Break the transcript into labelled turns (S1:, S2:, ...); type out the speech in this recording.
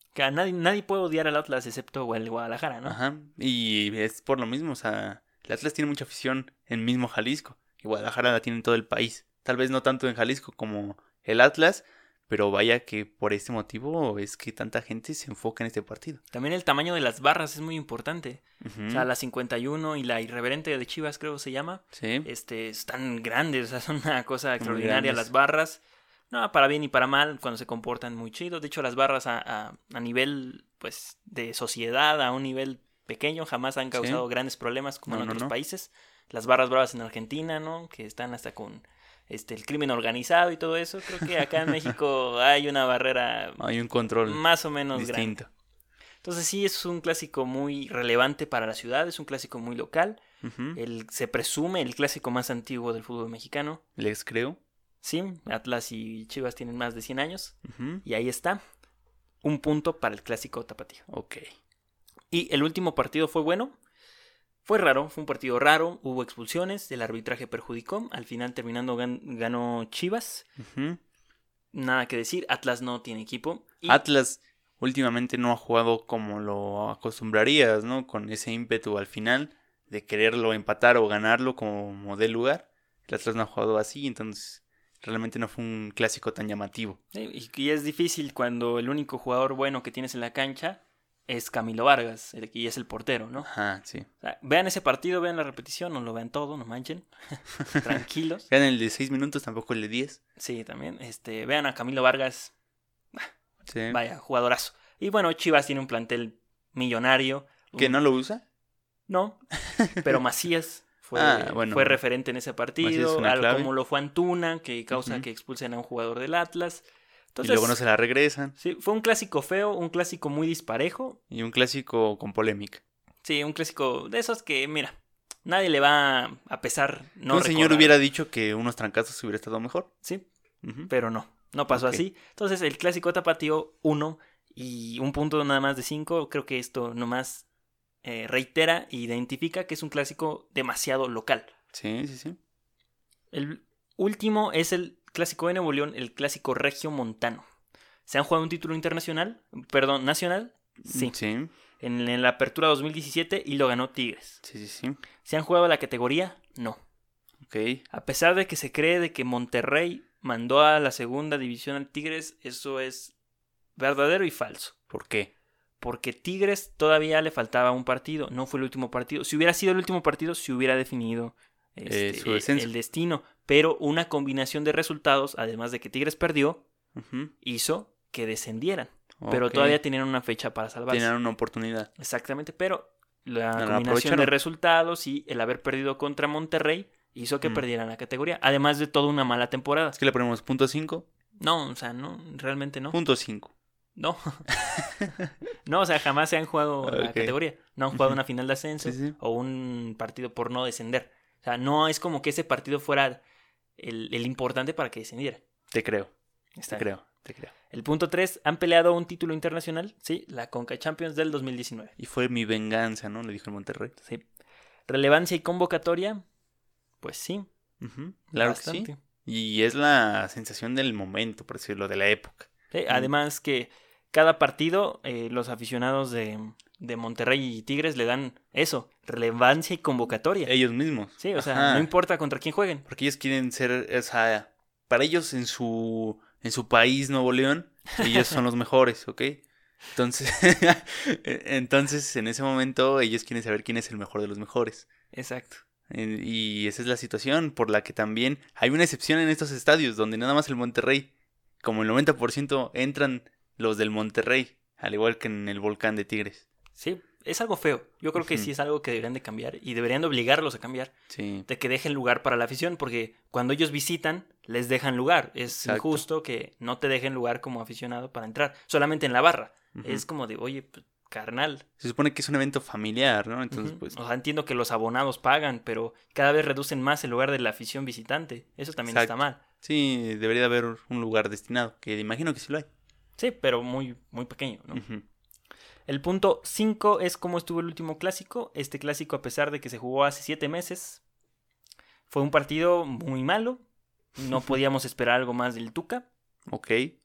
S1: que a nadie, nadie puede odiar al Atlas excepto al Guadalajara, ¿no?
S2: Ajá. Y es por lo mismo, o sea, el Atlas tiene mucha afición en mismo Jalisco. Y Guadalajara la tiene en todo el país. Tal vez no tanto en Jalisco como el Atlas, pero vaya que por este motivo es que tanta gente se enfoca en este partido.
S1: También el tamaño de las barras es muy importante.
S2: Ujú.
S1: O sea, la 51 y la irreverente de Chivas, creo se llama.
S2: Sí.
S1: este, están grandes, o sea, son una cosa extraordinaria
S2: grandes.
S1: las barras. No, para bien y para mal, cuando se comportan muy chido. De hecho, las barras a, a- a nivel, pues, de sociedad, a un nivel pequeño, jamás han causado grandes problemas como
S2: No,
S1: en
S2: no,
S1: otros
S2: no.
S1: países. Las barras bravas en Argentina, ¿no? Que están hasta con este el crimen organizado y todo eso. Creo que acá en México hay una barrera
S2: Hay un control
S1: más o menos grande.
S2: distinto.
S1: Entonces sí, es un clásico muy relevante para la ciudad, es un clásico muy local.
S2: Ujú.
S1: El, se presume el clásico más antiguo del fútbol mexicano.
S2: Les creo.
S1: Sí, Atlas y Chivas tienen más de 100 años.
S2: Ujú.
S1: Y ahí está. Un punto para el clásico tapatío.
S2: Ok.
S1: Y el último partido fue bueno. Fue raro, fue un partido raro. Hubo expulsiones, el arbitraje perjudicó. Al final terminando gan- ganó Chivas.
S2: Ujú.
S1: Nada que decir, Atlas no tiene equipo. Y
S2: Atlas últimamente no ha jugado como lo acostumbrarías, ¿no? Con ese ímpetu al final de quererlo empatar o ganarlo como de lugar. El Atlas no ha jugado así, entonces realmente no fue un clásico tan llamativo.
S1: Sí, Y y es difícil cuando el único jugador bueno que tienes en la cancha es Camilo Vargas, el- y es el portero, ¿no?
S2: Ajá, sí.
S1: O sea, vean ese partido, vean la repetición, no lo vean todo, no manchen. Tranquilos.
S2: Vean el de 6 minutos, tampoco el de 10.
S1: Sí, también. Este, vean a Camilo Vargas,
S2: Sí.
S1: vaya, jugadorazo. Y bueno, Chivas tiene un plantel millonario.
S2: ¿Que
S1: Un-
S2: no lo usa?
S1: No, pero Macías fue,
S2: Ah, bueno.
S1: fue referente en ese
S2: Macías es
S1: partido,
S2: una
S1: al-
S2: clave.
S1: como lo fue Antuna, que causa
S2: Ujú.
S1: que expulsen a un jugador del Atlas. Entonces,
S2: y luego no se la regresan.
S1: sí, fue un clásico feo, un clásico muy disparejo.
S2: Y un clásico con polémica.
S1: Sí, un clásico de esos que, mira, nadie le va a pesar.
S2: Que
S1: No
S2: un señor
S1: recordar.
S2: hubiera dicho que unos trancazos hubiera estado mejor.
S1: Sí,
S2: Ujú.
S1: pero no, no pasó
S2: Ok.
S1: así. Entonces, el clásico tapatío, uno y un punto nada más de cinco. Creo que esto nomás eh, reitera e identifica que es un clásico demasiado local.
S2: Sí, sí, sí.
S1: El último es el clásico de Nuevo León, el clásico regio montano. ¿Se han jugado un título internacional? Perdón, nacional. Sí.
S2: Mm, Sí,
S1: En, en la apertura 2017 y lo ganó Tigres.
S2: sí, sí. sí.
S1: ¿Se han jugado la categoría? No.
S2: Ok.
S1: A pesar de que se cree de que Monterrey mandó a la segunda división al Tigres, eso es verdadero y falso.
S2: ¿Por qué?
S1: Porque Tigres todavía le faltaba un partido, no fue el último partido. Si hubiera sido el último partido, se hubiera definido
S2: Eh,
S1: este,
S2: su descenso.
S1: el destino. Pero una combinación de resultados, además de que Tigres perdió,
S2: Ujú.
S1: hizo que descendieran. Pero
S2: Ok.
S1: todavía tenían una fecha para salvarse.
S2: tenían una oportunidad.
S1: Exactamente, pero
S2: No la
S1: la combinación de
S2: aprovecharon.
S1: resultados y el haber perdido contra Monterrey hizo que
S2: Mm.
S1: perdieran la categoría. Además de toda una mala temporada.
S2: Es que le ponemos punto 5.
S1: No, o sea, no, realmente no.
S2: Punto 5.
S1: No. no, o sea, jamás se han jugugado la
S2: Ok.
S1: categoría. No han jugado
S2: Ujú.
S1: una final de ascenso
S2: Sí, sí.
S1: o un partido por no descender. O sea, no es como que ese partido fuera el, el importante para que descendiera.
S2: Te creo,
S1: Está
S2: te
S1: bien.
S2: creo, te creo.
S1: El punto 3, han peleado un título internacional, sí, la Conca Champions del 2019.
S2: Y fue mi venganza, ¿no? Le dijo el Monterrey.
S1: Sí. Relevancia y convocatoria, pues sí,
S2: Ujú, Claro que Ah, sí.
S1: bastante.
S2: Y es la sensación del momento, por decirlo, de la época.
S1: Sí, Además que cada partido, eh, los aficionados de, de Monterrey y Tigres le dan eso, relevancia y convocatoria.
S2: Ellos mismos.
S1: Sí, o sea,
S2: Ajá,
S1: no importa contra quién jueguen.
S2: Porque ellos quieren ser, o sea, para ellos en su, en su país, Nuevo León, ellos son los mejores, ¿ok? Entonces, e-, entonces, en ese momento, ellos quieren saber quién es el mejor de los mejores.
S1: Exacto.
S2: En- Y esa es la situación por la que también hay una excepción en estos estadios, donde nada más el Monterrey, como el 90% entran los del Monterrey, al igual que en el volcán de Tigres.
S1: Sí, es algo feo. Yo creo que
S2: Ujú.
S1: sí es algo que deberían de cambiar y deberían de obligarlos a cambiar,
S2: Sí,
S1: de que dejen lugar para la afición, porque cuando ellos visitan, les dejan lugar. Es
S2: Exacto.
S1: injusto que no te dejen lugar como aficionado para entrar, solamente en la barra.
S2: ujú.
S1: Es como de, oye, pues, carnal.
S2: Se supone que es un evento familiar, ¿no? Entonces,
S1: Ujú.
S2: pues,
S1: o sea, entiendo que los abonados pagan, pero cada vez reducen más el lugar de la afición visitante. Eso también está
S2: Exacto.
S1: mal.
S2: sí, debería de haber un lugar destinado, que imagino que sí lo hay.
S1: Sí, pero muy, muy pequeño, ¿no?
S2: Ujú.
S1: El punto 5 es cómo estuvo el último clásico. Este clásico, a pesar de que se jugó hace 7 meses, fue un partido muy malo. No podíamos esperar algo más del Tuca.
S2: Ok,